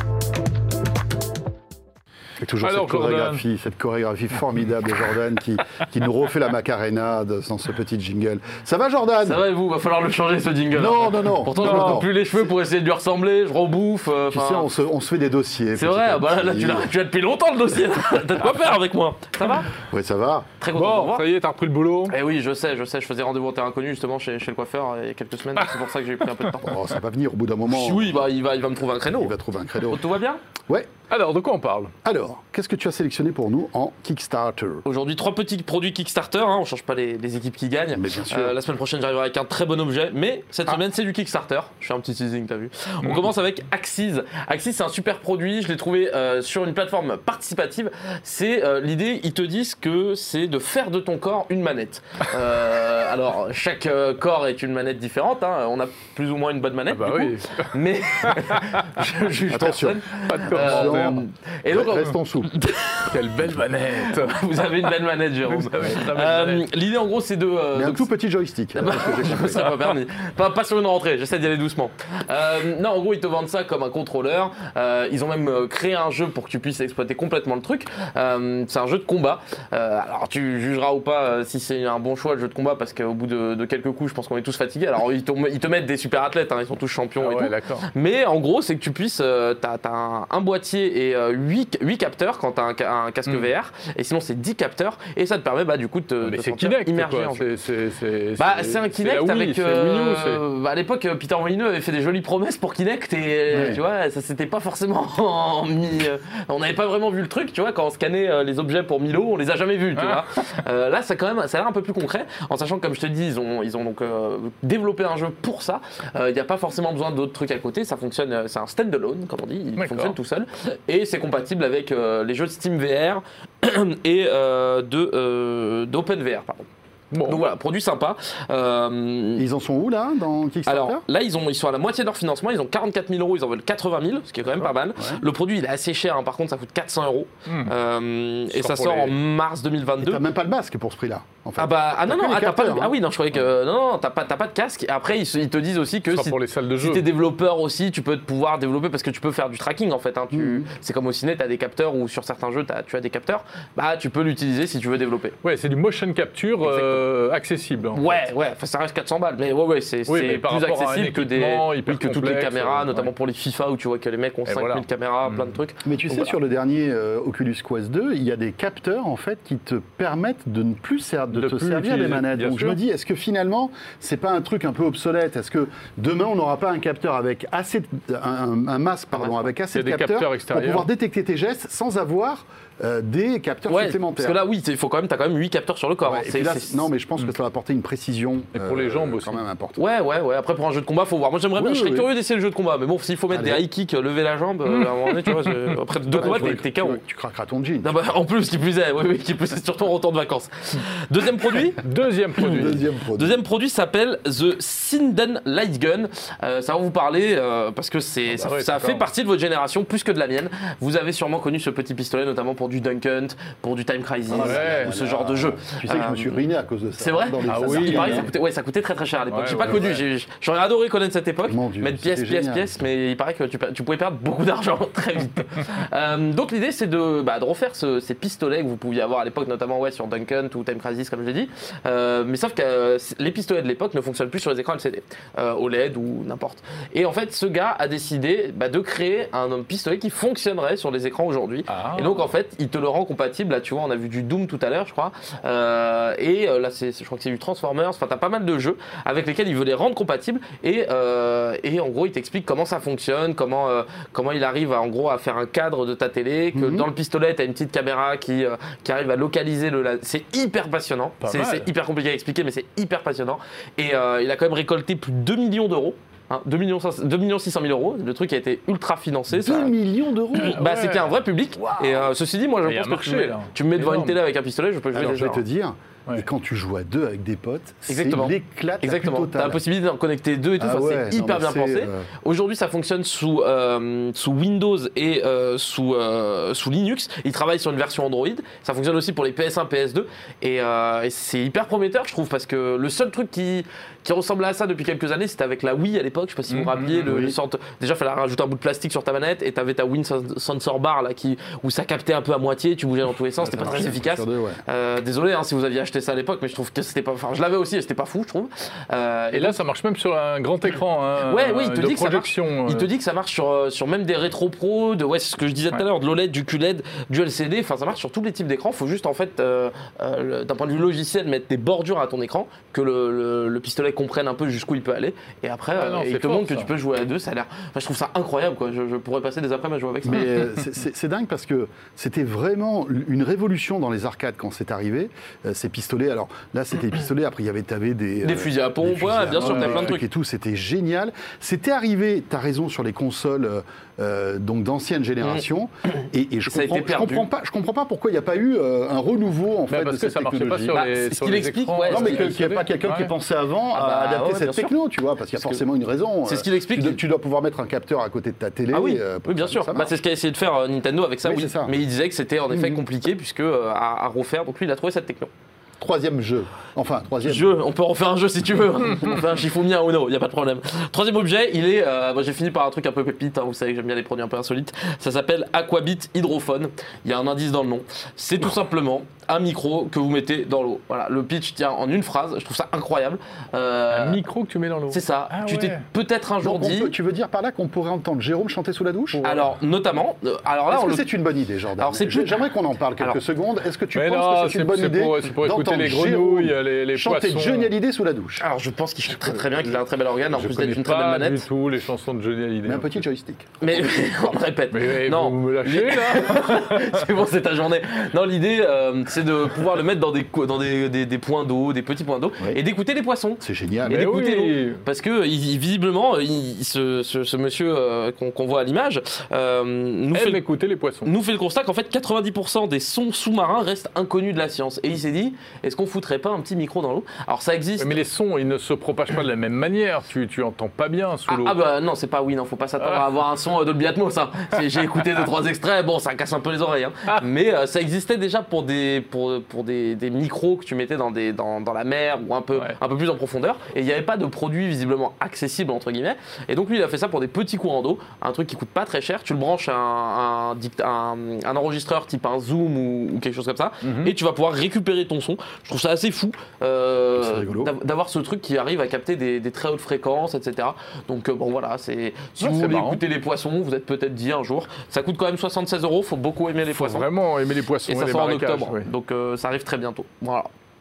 toujours Alors, cette chorégraphie, cette chorégraphie formidable de Jordan qui, qui nous refait la Macarena dans ce petit jingle. Ça va Jordan? Ça va et vous? Va falloir le changer ce jingle. Non, non, non. Pourtant, non, je me non. coupe plus les cheveux pour essayer de lui ressembler, je rebouffe. euh, Tu sais, on se, on se fait des dossiers. C'est vrai, ah bah là, là, tu l'as tu l'as depuis longtemps le dossier. T'as de quoi faire avec moi. Ça va? Ouais, ça va. Très content de vous Bon, ça y est, t'as repris le boulot. Eh oui, je sais, je sais, je faisais rendez-vous en terrain inconnu justement chez, chez le coiffeur euh, il y a quelques semaines, c'est pour ça que j'ai pris un peu de temps. Oh, ça va venir au bout d'un moment. Oui, bah, il, va, il va me trouver un créneau. Il va trouver un credo. Tout va bien? Ouais, Alors, de quoi on parle? Alors, qu'est-ce que tu as sélectionné pour nous en Kickstarter? Aujourd'hui, trois petits produits Kickstarter. hein, on change pas les, les équipes qui gagnent. Mais bien sûr. Euh, la semaine prochaine, j'arriverai avec un très bon objet. Mais cette Ah. semaine, c'est du Kickstarter. Je fais un petit teasing, t'as vu. On Mhm. commence avec Axis. Axis, c'est un super produit. Je l'ai trouvé euh, sur une plateforme participative. C'est euh, l'idée, ils te disent que c'est de faire de ton corps une manette. Euh, alors, chaque euh, corps est une manette différente. hein. On a plus ou moins une bonne Ah manette. bah du coup. oui, Mais je juge Attention. personne. pas de Euh, commentaire. et donc, Reste en dessous. Quelle belle manette vous avez une belle manette, Jérôme. Euh. L'idée en gros c'est de. euh, Mais un donc, tout petit joystick. bah, que ça pas permis. Pas, pas sur une rentrée, j'essaie d'y aller doucement. Euh, non, en gros, ils te vendent ça comme un contrôleur. Euh, ils ont même créé un jeu pour que tu puisses exploiter complètement le truc. Euh, c'est un jeu de combat. Euh, alors, tu jugeras ou pas euh, si c'est un bon choix le jeu de combat parce qu'au bout de, de quelques coups, je pense qu'on est tous fatigués. Alors, ils te, ils te mettent des super athlètes, hein, ils sont tous champions Ah et ouais, tout. Mais en gros, c'est que tu puisses. euh, t'as as un, un boîtier et 8, capteurs quand t'as un, ca- un casque Mm. VR. Et sinon, c'est 10 capteurs. Et ça te permet bah, du coup de de Kinect, en. C'est- Bah, un Kinect Wii, avec. euh, Wii U, bah, à l'époque, euh, Peter Molyneux avait fait des jolies promesses pour Kinect et Ouais. tu vois, ça s'était pas forcément mis. euh, on n'avait pas vraiment vu le truc, tu vois, quand on scannait euh, les objets pour Milo, on les a jamais vus, tu Ah. vois. Euh, là, ça quand même, ça a l'air un peu plus concret, en sachant que comme je te dis, ils ont, ils ont donc euh, développé un jeu pour ça. Euh, Il n'y a pas forcément besoin d'autres trucs à côté. Ça fonctionne, euh, c'est un standalone, comme on dit, il fonctionne tout seul et c'est compatible avec euh, les jeux de Steam VR et euh, euh, d'Open VR, pardon. Bon, Donc voilà, produit sympa. Euh, Ils en sont où là dans Kickstarter alors là, ils, ont, ils sont à la moitié de leur financement. Ils ont 44 000 euros, ils en veulent 80 000, ce qui est quand même pas mal. Ouais. Le produit, il est assez cher, hein, par contre, ça coûte 400 euros. Hmm. Euh, et ça sort les- en mars Et 2022. T'as même pas le masque pour ce prix-là. En fait. Ah bah ah non T'as non ah, t'as pas de- capteurs, hein. ah oui non je croyais que non non t'as pas t'as pas de casque et après ils, te disent aussi que si pour les salles de si jeu. t'es développeur aussi, tu peux te pouvoir développer parce que tu peux faire du tracking en fait. hein. Mhm. C'est comme au ciné, tu as des capteurs ou sur certains jeux t'as- tu as des capteurs. Bah tu peux l'utiliser si tu veux développer. Ouais, c'est du motion capture euh, accessible. en Ouais, fait. ouais, enfin, ça reste 400 balles, mais ouais, ouais, c'est Oui, plus accessible que, des, oui, que toutes les caméras, euh, notamment pour les FIFA où tu vois que les mecs ont Et 5000 voilà. caméras, plein de Mm. trucs. Mais tu sais, Voilà. sur le dernier euh, Oculus Quest 2, il y a des capteurs en fait qui te permettent de ne plus ser- de, De te plus servir des manettes. Donc je me dis, est-ce que finalement, c'est pas un truc un peu obsolète? Est-ce que demain on n'aura pas un capteur avec assez, de- un, un masque pardon, avec assez de capteurs, capteurs pour pouvoir détecter tes gestes sans avoir euh, des capteurs Ouais, supplémentaires parce que là, oui, il faut quand même, t'as quand même 8 capteurs sur le corps. Ouais, hein. et puis là, c'est- non, mais je pense que ça va apporter une précision Et pour les jambes aussi. quand même importante. Ouais, ouais, ouais. Après, pour un jeu de combat, faut voir. Moi, j'aimerais bien, Oui, je serais oui, curieux d'essayer le jeu de combat. Mais bon, s'il faut mettre Allez. des high kicks, lever la jambe, euh, à un moment donné, tu vois, après deux Ouais, combats, tu t'es- tu, KO. tu craqueras ton jean. Non, bah, en plus, qui plus est, oui, oui, qui plus est, surtout en retour de vacances. Deuxième produit, Deuxième produit. Deuxième produit. Deuxième produit s'appelle The Sinden Light Gun. Euh, ça va vous parler euh, parce que c'est, bah ça, ouais, fait partie de votre génération plus que de la mienne. Vous avez sûrement connu ce petit pistolet, notamment pour du Dunk Hunt, pour du Time Crisis Ouais, ou ce genre de jeu. Tu sais que je me Euh, suis ruiné à cause de ça. C'est vrai Ah oui, Il paraît que ça coûtait, ouais, ça coûtait très très cher à l'époque. Ouais, j'ai ouais, pas connu, j'aurais adoré connaître cette époque, Mon Dieu, mettre pièce, pièce, pièce, mais il paraît que tu, pouvais perdre beaucoup d'argent très vite. Euh, donc l'idée c'est de, bah, de refaire ce- ces pistolets que vous pouviez avoir à l'époque, notamment ouais, sur Dunk Hunt ou Time Crisis comme je l'ai dit. Euh, mais sauf que euh, les pistolets de l'époque ne fonctionnent plus sur les écrans LCD, euh, OLED ou n'importe. Et en fait ce gars a décidé bah, de créer un pistolet qui fonctionnerait sur les écrans aujourd'hui. Ah. Et donc en fait, il te le rend compatible. Là, tu vois, on a vu du Doom tout à l'heure, je crois. Euh, et euh, là, c'est, je crois que c'est du Transformers. Enfin, t'as pas mal de jeux avec lesquels il veut les rendre compatibles. Et, euh, et en gros, il t'explique comment ça fonctionne, comment, euh, comment il arrive à, en gros à faire un cadre de ta télé. Que Mhm. dans le pistolet, t'as une petite caméra qui, qui arrive à localiser le. la- C'est hyper passionnant. Pas C'est, hyper compliqué à expliquer, mais c'est hyper passionnant. Et il a quand même récolté plus de 2 millions d'euros. Hein, 2 millions, 500 2 millions 600 000 euros. Le truc a été ultra financé. 2 ça- millions d'euros bah, Ouais. c'était un vrai public. Et euh, ceci dit, moi, je pense que tu, marché, tu me mets devant Énorme. une télé avec un pistolet, je peux jouer Alors des je vais te dire, Ouais. et quand tu joues à deux avec des potes, c'est plus Exactement. T'as la possibilité d'en connecter deux et tout. Ah Enfin, ouais, c'est hyper bien pensé. euh, Aujourd'hui, ça fonctionne sous, euh, sous Windows et euh, sous, sous Linux. Ils travaillent sur une version Android. Ça fonctionne aussi pour les PS1, PS2. Et, et c'est hyper prometteur, je trouve, parce que le seul truc qui, qui ressemblait à ça depuis quelques années, c'était avec la Wii à l'époque. Je sais pas si vous vous Mhm, rappeliez. le, oui. le sorte- déjà, il fallait rajouter un bout de plastique sur ta manette et t'avais ta Win Sensor Bar là, qui, où ça captait un peu à moitié. Tu bougeais dans tous les sens. C'était pas très efficace. Ouais. Désolé hein, si vous aviez acheté ça à l'époque, mais je trouve que c'était pas. Enfin, je l'avais aussi c'était pas fou, je trouve. Euh, Et là, ça marche même sur un grand écran. hein, Ouais, oui, il te de dit que ça marche. projection. il te euh, dit que ça marche sur, euh, sur même des rétro pro, de ouais, c'est ce que je disais tout à l'heure, de l'OLED, du QLED, du LCD. Enfin, ça marche sur tous les types d'écrans. Faut juste en fait, euh, euh, d'un point de vue logiciel, mettre des bordures à ton écran, que le, le- le pistolet comprenne un peu jusqu'où il peut aller. Et après, Ah non, euh, il c'est te montre que tu peux jouer à deux. Ça a l'air. Enfin, je trouve ça incroyable, quoi. Je, je pourrais passer des après-midi à jouer avec ça. Mais c'est- c'est c'est dingue parce que c'était vraiment une révolution dans les arcades quand c'est arrivé. Euh, ces pistolets, alors là c'était pistolets, après il y avait, des. Des euh, fusils à pompe, ouais, à bien sûr, t'as plein de trucs. Et tout, c'était génial. C'était arrivé, t'as raison, sur les consoles euh, euh, donc d'ancienne génération. Et, et je, Mm. Ça a comprends, été je perdu. comprends pas, je comprends pas pourquoi il n'y a pas eu euh, un renouveau en Mais fait parce de que cette ça marchait pas technologie. sur Bah, les, ce qu'il explique, ouais, Non, mais qu'il n'y a pas quelqu'un qui pensait avant Ah à bah adapter ouais, cette sûr. techno, tu vois, parce qu'il y a forcément une raison. C'est ce qu'il explique. Tu dois, tu dois pouvoir mettre un capteur à côté de ta télé. Ah oui, oui bien sûr. Bah, c'est ce qu'a essayé de faire Nintendo avec ça, Oui, oui. c'est ça. Mais il disait que c'était en effet Mhm. compliqué puisque à, à refaire. Donc lui, il a trouvé cette techno. Troisième jeu. Enfin, troisième. Jeu, on peut refaire un jeu si tu veux. on fait un Shifumi à Uno, il y a pas de problème. Troisième objet, il est. euh, moi, j'ai fini par un truc un peu pépite. hein, vous savez que j'aime bien les produits un peu insolites. Ça s'appelle Aquabit Hydrophone. Il y a un indice dans le nom. C'est tout simplement un micro que vous mettez dans l'eau. Voilà, le pitch tient en une phrase. Je trouve ça incroyable. Euh, Un micro que tu mets dans l'eau. c'est ça. Ah tu t'es peut-être un jour Donc, dit. peut- tu veux dire par là qu'on pourrait entendre Jérôme chanter sous la douche Alors, notamment. euh, alors là, Est-ce que le- c'est une bonne idée, Jordan Alors, c'est J'ai- plus- J'aimerais qu'on en parle quelques Alors- secondes. Est-ce que tu Mais penses non, que c'est une bonne c'est idée pour, c'est pour écouter d'entendre les Jérôme grenouilles, les, les chanter poissons. Johnny Hallyday sous la douche Alors, je pense qu'il chante très très bien, qu'il a un très bel organe, en Je plus d'être une très belle pas du manette. tout les chansons de Johnny Hallyday. Mais un petit joystick. Mais on répète. Mais Non. vous me lâchez là c'est bon, c'est ta journée. Non, l'idée, euh, c'est de pouvoir le mettre dans des, dans des, des- des points d'eau, des petits points d'eau, Oui. et d'écouter les poissons. C'est génial. Et Mais d'écouter oui. l'eau. Parce que il- visiblement, il- ce, ce- ce monsieur euh, qu'on voit à l'image euh, nous, fait Aime le- écouter les poissons. nous fait le constat qu'en fait 90% des sons sous-marins restent inconnus de la science. Et il s'est dit, est-ce qu'on foutrait pas un petit micro dans l'eau? Alors ça existe. Mais les sons, ils ne se propagent pas de la même manière. Tu, tu entends pas bien sous Ah, l'eau. ah bah non, c'est pas oui, non, faut pas s'attendre Ah. à avoir un son euh, Dolby Atmos. Hein. J'ai écouté deux trois extraits, bon, ça casse un peu les oreilles. hein. Ah. Mais euh, ça existait déjà pour des pour, pour des, des micros que tu mettais dans des dans, dans la mer ou un peu Ouais. un peu plus en profondeur. Et il n'y avait pas de produit visiblement accessible entre guillemets. Et donc lui, il a fait ça pour des petits courants d'eau, un truc qui coûte pas très cher. Tu le branches à un, un, un- un enregistreur type un Zoom ou, ou quelque chose comme ça, Mhm. et tu vas pouvoir récupérer ton son. Je trouve ça assez fou euh, d'avoir ce truc qui arrive à capter des, des très hautes fréquences, etc. Donc euh, bon voilà, c'est si Ouais, vous voulez marrant. écouter les poissons, vous êtes peut-être dit un jour. Ça coûte quand même 76 euros. Faut beaucoup aimer les faut poissons. vraiment aimer les poissons Et et, ça les sort en octobre, oui. donc euh, ça arrive très bientôt. Voilà.